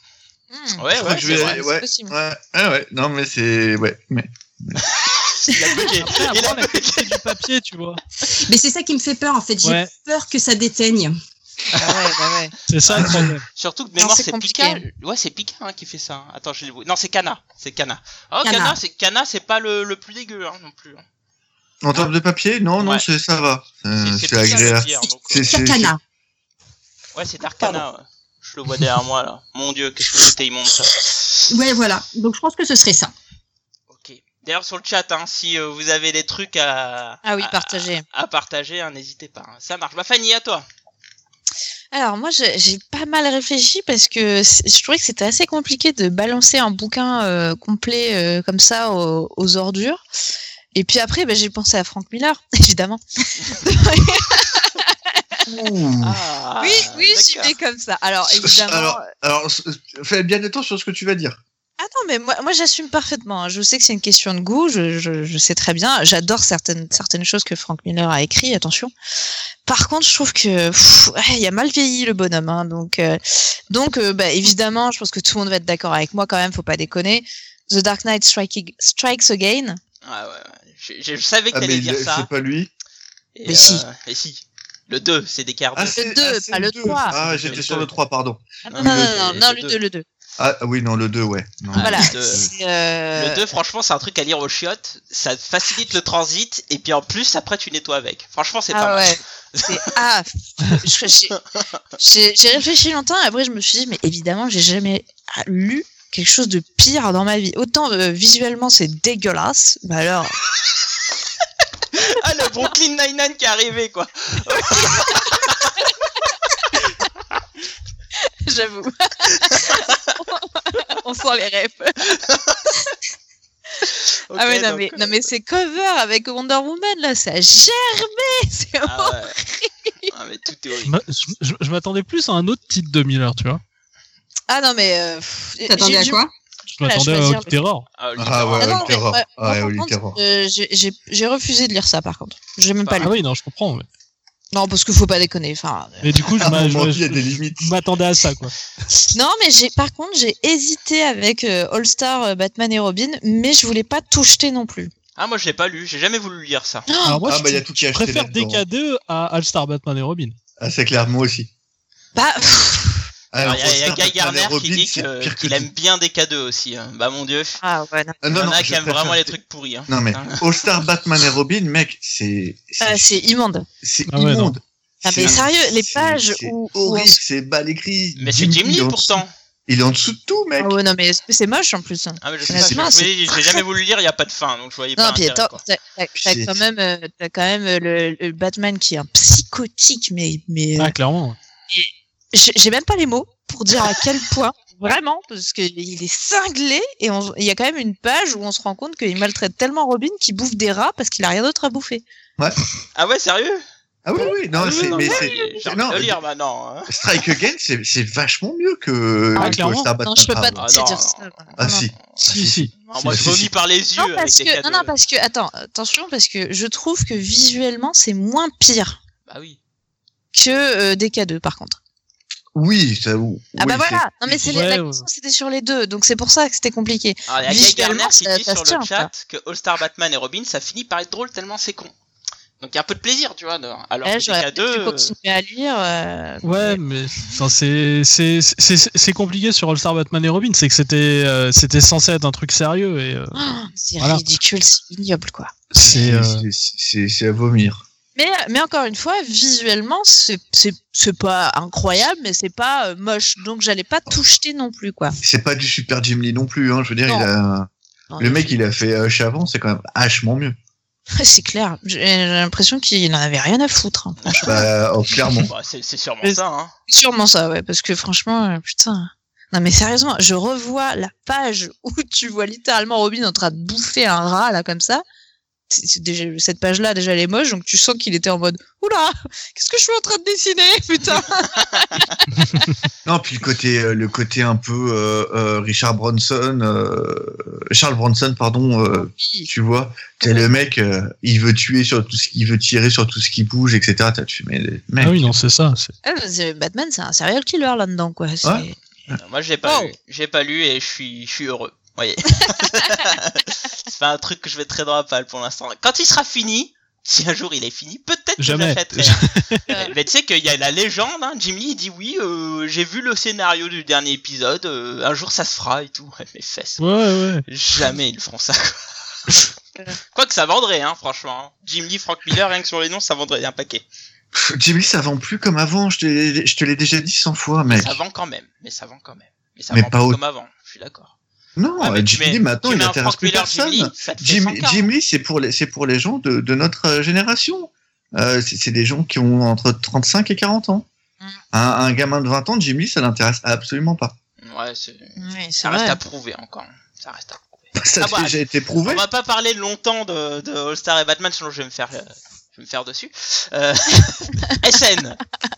Hmm. Ouais, crois ouais, que je c'est vais- vrai. ouais. C'est possible. Ouais, ah ouais, non, mais c'est. Ouais, mais. Il a bugué. Après, Il a avoir la bugué. qualité du papier, tu vois. Mais c'est ça qui me fait peur, en fait. J'ai Ouais. peur que ça déteigne. Ah ouais, bah ouais. C'est ça le problème. Surtout que de Non, mémoire, c'est c'est compliqué. Pika. Ouais, c'est Pika hein, qui fait ça. hein. Attends, je l'ai Non, c'est Kana. C'est Kana. Oh, Kana. Kana, c'est Kana, c'est pas le, le plus dégueu hein, non plus. hein. En termes de papier, non, non, Ouais. c'est ça va. Euh, C'est- c'est c'est plus ça, agréable. le pire, donc, C'est- euh, c'est- Kakana. Ouais, c'est Arcana. ouais. Je le vois derrière moi là. Mon dieu, qu'est-ce que c'était immonde ça. Ouais, voilà. Donc je pense que ce serait ça. Ok. D'ailleurs, sur le chat, hein, si euh, vous avez des trucs à, Ah oui, à- partagez. à partager, hein, n'hésitez pas. hein. Ça marche. Bah, Fanny, à toi. Alors moi, j'ai j'ai pas mal réfléchi parce que c'est- je trouvais que c'était assez compliqué de balancer un bouquin euh, complet euh, comme ça aux, aux ordures. Et puis après, ben, j'ai pensé à Frank Miller, évidemment. Ouh. Ah, oui, oui, je suis d'accord. née comme ça. Alors Ce- ce- évidemment. alors- Alors, c- fais bien attention à ce que tu vas dire. Ah non, mais moi, moi j'assume parfaitement. hein. Je sais que c'est une question de goût, je, je- je sais très bien. J'adore certaines, certaines choses que Frank Miller a écrit, attention. Par contre, je trouve que pff, ouais, il a mal vieilli le bonhomme. hein. donc, euh, donc euh, bah, évidemment, je pense que tout le monde va être d'accord avec moi quand même, faut pas déconner. The Dark Knight Striking- Strikes Again. Ah, ouais, ouais. Je, je- je savais que Ah, mais t'allais il- dire ça. c'est pas lui. Et, euh, Mais si. et si. Le 2, c'est des quarts Ah, de- c'est deux, ah, pas c'est le trois. Ah, Le j'étais sur deux. le 3, pardon. Ah, Non, Non, non, le non, non, deux, non, le le deux. 2, le 2. Ah oui, non, le 2, ouais. Non. Ah, Voilà. le deux. c'est, euh, Le 2, franchement, c'est un truc à lire aux chiottes. Ça facilite le transit. Et puis en plus, après, tu nettoies avec. Franchement, c'est ah pas mal. ouais. C'est ah, je- j'ai- j'ai j'ai réfléchi longtemps et après je me suis dit mais évidemment j'ai jamais lu quelque chose de pire dans ma vie. Autant euh, visuellement c'est dégueulasse, bah alors Ah, le Brooklyn Nine-Nine qui est arrivé, quoi. j'avoue. On sent les rêves. ah Ok, mais Ah non donc, mais euh, non mais c'est cover avec Wonder Woman là, ça a germé. C'est Ah, ouais. Ah, mais tout est Je horrible. m'a- Je je- je m'attendais plus à un autre titre de Miller, tu vois. Ah non mais euh, pff, T'attendais j'ai à du- quoi Je Là, je m'attendais vais à dire Holy le- Terror. Ah, le Ah, ouais, livre, Ah ouais, non, le mais, terror. ouais, moi, Ah, par ouais, le contre, terror. euh, j'ai- j'ai j'ai refusé de lire ça par contre. J'ai même pas lu. Ah oui, non, je comprends. Mais, Non parce qu'il faut pas déconner. Enfin, mais du coup, je À un m'a- moment, Bah, Ah je- il y a je- des limites. je m'attendais à ça, quoi. Non, mais j'ai par contre j'ai hésité avec euh, All Star, euh, Batman et Robin, mais je voulais pas tout jeter non plus. Ah, moi, je l'ai pas lu. J'ai jamais voulu lire ça. Alors moi, Ah, je bah, il y a tout qui est acheté. préfère là-dedans. DK2 à All-Star Batman et Robin. Ah, c'est clair, moi aussi. Bah, pff, Alors, Alors, Il y a, il y a Rockstar, Guy Ah, Batman Gardner et qui Robin, dit c'est que- pire qu'il que aime bien des K2 aussi. hein. Bah, mon dieu. ah ouais, non. Ah, Il y non, en non, a je qui aiment préfère- vraiment les trucs pourris. Hein. Non, mais Putain. All-Star, Batman et Robin, mec, c'est. Ah, c'est C'est immonde. c'est Ah ouais, non. immonde. Ah, mais C'est- sérieux, les c'est- pages c'est où- où horrible, on- c'est mal écrit. Mais c'est Jim il est Lee en pourtant. dessous- Il est en dessous de tout, mec. Ah ouais, non mais c'est moche en plus. Ah, mais je C'est- sais pas, c'est- je- c'est- oui, j'ai jamais voulu lire, il n'y a pas de fin, donc je voyais pas. Non, puis l'intérêt, attends, quoi. t'as t'as- t'as Puis quand c'est- même, euh, t'as quand même euh, le, le Batman qui est un psychotique, mais mais euh, Ah, clairement. j'ai j'ai même pas les mots pour dire à quel point vraiment parce que il est cinglé et on- il y a quand même une page où on se rend compte qu'il maltraite tellement Robin qu'il bouffe des rats parce qu'il a rien d'autre à bouffer. Ah ouais, sérieux Ah oui, oui, non, Ah oui, c'est. non, mais mais c'est- J'ai c'est- envie non, de le lire maintenant. hein. Strike Again, c'est c'est vachement mieux que. Ah, que clairement. All-Star Non, Batman je peux pas Forever. Ah, te non, dire non. ça. Ah, Non, si. Si, si. Non, moi, Si, je si, vomis si. par les yeux Non, avec parce des que, K2. non, non, parce que, attends, euh, attention, parce que je trouve que visuellement, c'est moins pire Bah oui. que euh, DK2, par contre. Oui, ça. ah bah voilà, non, mais c'est les- Ouais, la ouais. question, c'était sur les deux, donc c'est pour ça que c'était compliqué. Alors, il y a Guy Visuellement, Gardner Ah, qui ça- dit ça sur se tient, le chat que All Star Batman et Robin, ça finit par être drôle tellement c'est con. Donc, il y a un peu de plaisir, tu vois. de- Alors, Là, que Eh, j'aurais DK2. peut-être dû euh, continuer à lire. euh, Ouais, mais enfin, c'est c'est- c'est- c'est compliqué sur All-Star Batman et Robin. C'est que c'était euh, c'était censé être un truc sérieux et euh, oh, c'est Voilà. ridicule, c'est ignoble, quoi. c'est. euh, C'est c'est à vomir. Mais, euh, mais encore une fois, visuellement, c'est c'est- c'est pas incroyable, mais c'est pas euh, moche, donc j'allais pas tout jeter non plus, quoi. C'est pas du super Jim Lee non plus, hein. Je veux dire, Non. il a- Non, le mec, il a fait euh, Chavant, c'est quand même vachement mieux. C'est clair, j'ai j'ai l'impression qu'il en avait rien à foutre. hein. Bah, oh, clairement. bah, c'est c'est sûrement Mais- ça, hein. Sûrement ça, ouais, parce que franchement, euh, putain. Non mais sérieusement, je revois la page où tu vois littéralement Robin en train de bouffer un rat là comme ça. C'est- c'est déjà, cette page-là déjà elle est moche, donc tu sens qu'il était en mode oula, qu'est-ce que je suis en train de dessiner, putain. Non, puis le côté, euh, le côté un peu euh, euh, Richard Bronson, euh, Charles Bronson, pardon, euh, tu vois, t'as le mec, euh, il veut tuer sur tout ce qu'il veut tirer sur tout ce qui bouge, etc. T'as tu mais mec, Ah oui, non, c'est ça. c'est- Ah, mais c'est- Batman, c'est un serial killer là-dedans quoi. c'est- Ouais. Non, Euh, Moi, j'ai pas Oh. lu. J'ai pas lu et je suis je suis heureux. Voyez. c'est pas un truc que je mettrai dans la palle pour l'instant. Quand il sera fini, si un jour il est fini, peut-être peut-être que Jamais. j'achèterais. Euh. hein. Mais tu sais qu'il y a la légende, hein, Jimmy il dit oui, euh, j'ai vu le scénario du dernier épisode, euh, un jour ça se fera et tout. Ouais, Mes fesses. Ouais, ouais. Jamais ils feront ça. quoi. Euh. quoi que ça vendrait, hein, franchement. hein. Jim Lee, Frank Miller, rien que sur les noms, ça vendrait un paquet. Pff, Jimmy, ça vend plus comme avant. Je te, je te l'ai déjà dit 100 fois, mec. Ça vend quand même, mais ça vend quand même. Mais ça Mais vend pas pas au- comme avant, je suis d'accord. Non, Ah, mais tu Jimmy, mets- maintenant, tu il mets un n'intéresse Frank plus Miller, personne. Jim Lee, ça te fait Jim, 140. Jim Lee, c'est pour les, c'est pour les gens de, de notre euh, génération. Euh, c'est c'est des gens qui ont entre 35 et 40 ans. Mm. Un, un gamin de 20 ans, Jim Lee, ça l'intéresse absolument pas. Ouais, c'est- Oui, c'est ça reste vrai. à prouver encore. Ça reste à prouver. Ça Ah, bah, a déjà été prouvé. On va pas parler longtemps de, de All Star et Batman, sinon je vais me faire, euh, je vais me faire dessus. Euh, SN.